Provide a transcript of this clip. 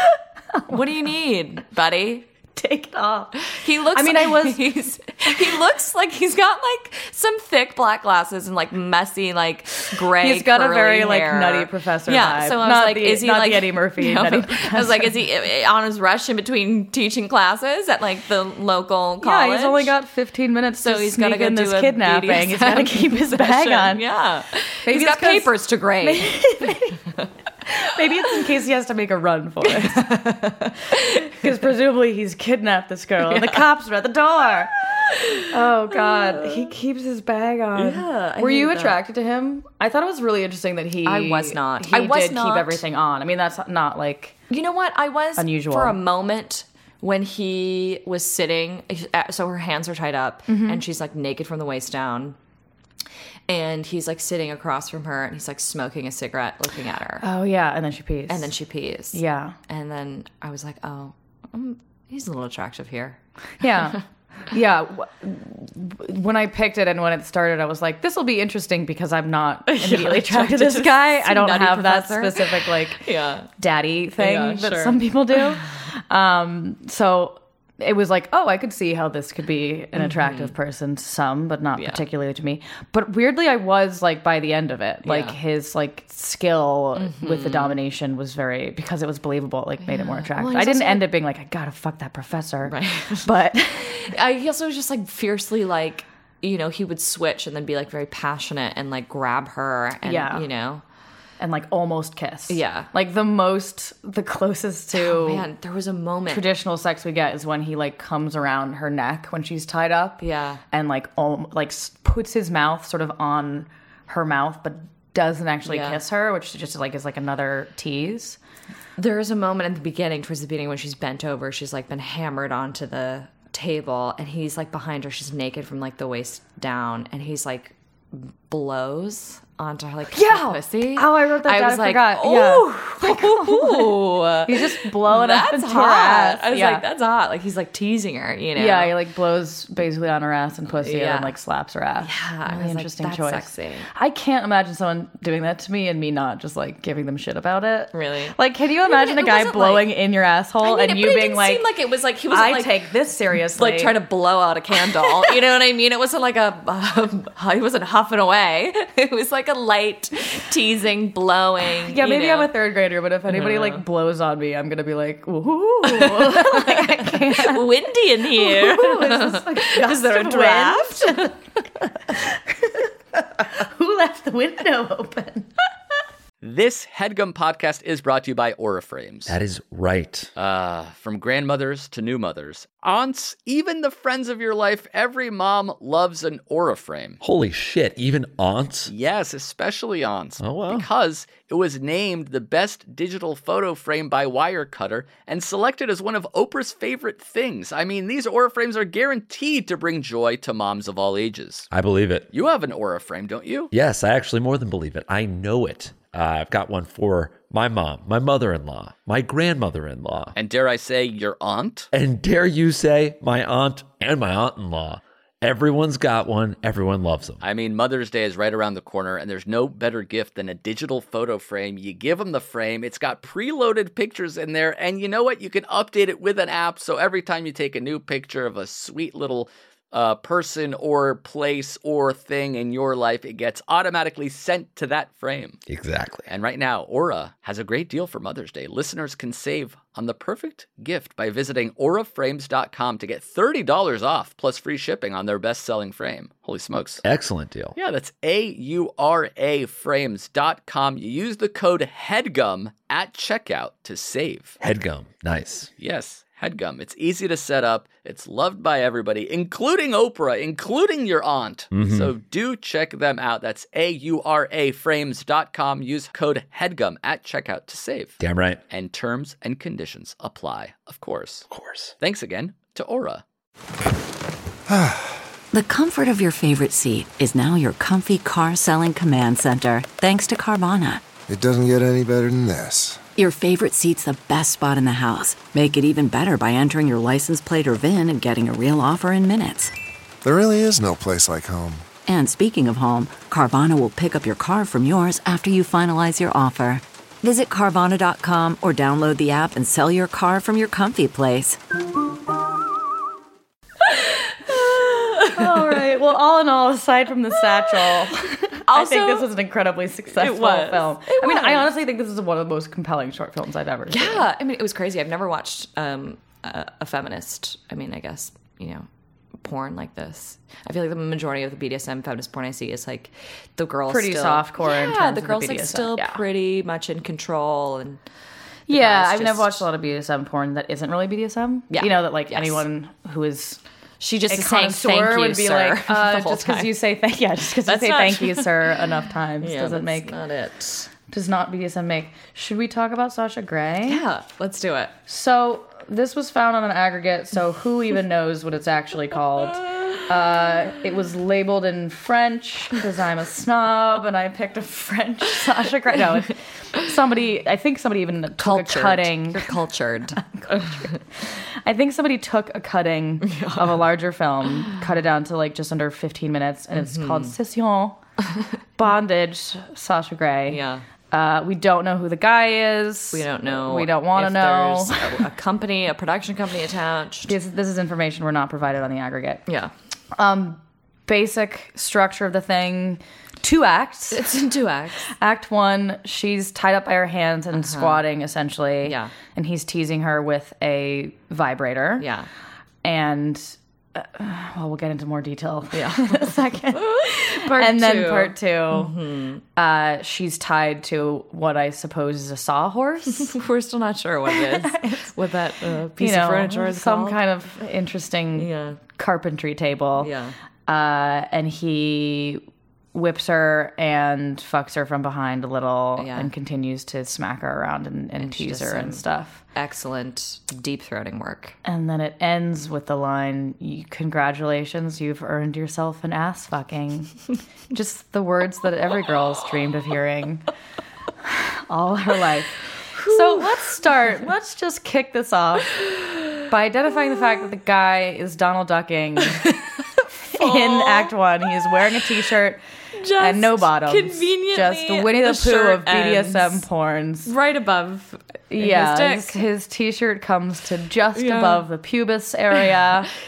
what do you need, buddy? Take it off. He looks. I mean, I was- He's, he looks like he's got like some thick black glasses and like messy, like gray. He's got a curly very, like, hair. nutty professor Yeah. vibe. So I was Not like, the- is he not the like Eddie Murphy No. nutty I was like, is he eh, eh, on his rush in between teaching classes at like the local college? Yeah, he's only got 15 minutes, So so he's he's gotta got go in do this a kidnapping. He's got to BDSM keep his bag Sure. on. Yeah. Maybe he's it's got 'cause- papers to grade. Maybe it's in case he has to make a run for it. Because presumably he's kidnapped this girl, and the cops are at the door. Oh God, he keeps his bag on. Yeah, I were you hate that. attracted to him? I thought it was really interesting that he. I was not. He I was did not. keep everything on. I mean, that's not like. You know what? I was Unusual. for a moment when he was sitting. So her hands are tied up, Mm-hmm. and she's like naked from the waist down. And he's like sitting across from her, and he's like smoking a cigarette, looking at her, Oh yeah, and then she pees. and then she pees. yeah, And then I mm, was like, oh, um, he's a little attractive here. yeah, yeah. Wh- when I picked it and when it started, I was like, this will be interesting because I'm not immediately attracted to this guy. I don't nutty have professor. that specific like Yeah. daddy thing Yeah, that sure. some people do. um, so it was like, oh, I could see how this could be Mm-hmm. an attractive person to some, but not particularly to me. But weirdly, I was like by the end of it, like Yeah. Mm-hmm. his like skill with the domination was very because it was believable, like made it more attractive. he's I didn't also, end up being like, I gotta fuck that professor, Right. but. I, he also was just like fiercely like you know he would switch and then be like very passionate and like grab her and Yeah. you know and like almost kiss. Yeah. Oh, Like the most, the closest to man there was a moment traditional sex we get is when he like comes around her neck when she's tied up. Yeah. And like al- like s- puts his mouth sort of on her mouth but doesn't actually Yeah. kiss her, which just like is like another tease. there is a moment at the beginning towards the beginning when she's bent over she's like been hammered onto the table and he's like behind her she's naked from like the waist down and he's like blows onto her like yeah pussy Oh, I wrote that down. I forgot. oh He's just blowing up that's into her ass. hot i was yeah. like that's hot like he's like teasing her you know Yeah, he like blows basically on her ass and pussy and Yeah. then like slaps her ass. Yeah, I really was like, interesting "That's choice. sexy." I can't imagine someone doing that to me and me not just like giving them shit about it. Really? Like, can you imagine it a guy wasn't, blowing like- in your asshole I mean, and it- you but it being didn't like, seem like it was like he was I like, take this seriously? like trying to blow out a candle. you know what I mean? It wasn't like a um, he wasn't huffing away. It was like a light teasing, blowing. Yeah, you maybe know. I'm a third grader, but if anybody like blows on me, I'm gonna be like, ooh, windy in here. Is there a of draft? who left the window open? This headgum podcast is brought to you by Auriframes. That is right. Uh, from grandmothers to new mothers, aunts, even the friends of your life, every mom loves an Auriframe. Holy shit, even aunts? Yes, especially aunts. Oh, wow. Because it was named the best digital photo frame by Wirecutter and selected as one of Oprah's favorite things. I mean, these Aura frames are guaranteed to bring joy to moms of all ages. I believe it. You have an Aura frame, don't you? Yes, I actually more than believe it. I know it. Uh, I've got one for my mom, my mother in law, my grandmother in law, And dare I say, your aunt? and dare you say, my aunt and my aunt in law. Everyone's got one, everyone loves them. I mean, Mother's Day is right around the corner, and there's no better gift than a digital photo frame. You give them the frame, it's got preloaded pictures in there, and you know what? You can update it with an app. So every time you take a new picture of a sweet little uh, person or place or thing in your life, it gets automatically sent to that frame. Exactly. And right now, Aura has a great deal for Mother's Day. Listeners can save on the perfect gift by visiting auraframes.com to get $30 off plus free shipping on their best selling frame. Holy smokes. Excellent deal. Yeah, that's A U R A frames.com. You use the code HEADGUM at checkout to save. Headgum, nice. Yes, HEADGUM. It's easy to set up, it's loved by everybody, including Oprah, including your aunt. So do check them out. That's A U R A frames.com. Use code HEADGUM at checkout to save. Damn right. And terms and conditions apply, of course. Of course. Thanks again to Aura. The comfort of your favorite seat is now your comfy car selling command center, thanks to Carvana. It doesn't get any better than this. Your favorite seat's the best spot in the house. Make it even better by entering your license plate or VIN and getting a real offer in minutes. There really is no place like home. And speaking of home, Carvana will pick up your car from yours after you finalize your offer. Visit Carvana.com or download the app and sell your car from your comfy place. all right. Well, all in all, aside from the satchel, I think Also- this was an incredibly successful was. film. It I mean, I was. honestly think this is one of the most compelling short films I've ever seen. Yeah, I mean, it was crazy. I've never watched um, a, a feminist. I mean, I guess you know, porn like this. I feel like the majority of the BDSM feminist porn I see is like the girls Pretty still, softcore Yeah, in terms the of the girls like BDSM, still yeah. pretty much in control and Yeah, guys I mean, I've just- watched a lot of BDSM porn that isn't really BDSM. Yeah. You know, that like Yes. anyone who is she just a is saying connoisseur thank you, would be sir. like, uh, the whole just because time. you say thank, yeah, just because you That's say not- thank you, sir, enough times Yeah, doesn't that's make not it. does not BDSM make. Should we talk about Sasha Grey? Yeah, let's do it. So this was found on an aggregate, so who even knows what it's actually called? Uh, It was labeled in French because I'm a snob and I picked a French Sasha Grey. No, it- somebody, I think somebody even took a Cultured. cutting. You're cultured. I think somebody took a cutting of a larger film, cut it down to like just under 15 minutes, and it's called Mm-hmm. Session Bondage Sasha Grey. yeah. Uh, we don't know who the guy is. We don't know. We don't want to if know. There's a, a company, a production company attached. This, this is information we're not provided on the aggregate. Yeah. Basic structure of the thing two acts. It's in two acts. Act one, she's tied up by her hands and squatting essentially. Uh-huh. Yeah. And he's teasing her with a vibrator. Yeah. And uh, well, we'll get into more detail yeah. in a second. Part and two. Mm-hmm. then part 2 uh, she's tied to what I suppose is a sawhorse. We're still not sure what it is. what that uh, piece you know, of furniture is some called. kind of interesting Yeah. carpentry table. Yeah. Uh, and he whips her and fucks her from behind a little Yeah. and continues to smack her around and, and she tease does her and some- stuff. Excellent deep throating work. And then it ends with the line, "You- Congratulations, you've earned yourself an ass fucking. Just the words that every girl's dreamed of hearing all her life. So let's start. Let's just kick this off by identifying the fact that the guy is Donald Ducking in Act One. He is wearing a t shirt and no bottoms. Conveniently, Just Winnie the, Pooh shirt of BDSM ends porns. Right above Yeah, his his, dick. his t-shirt comes to just Yeah. above the pubis area.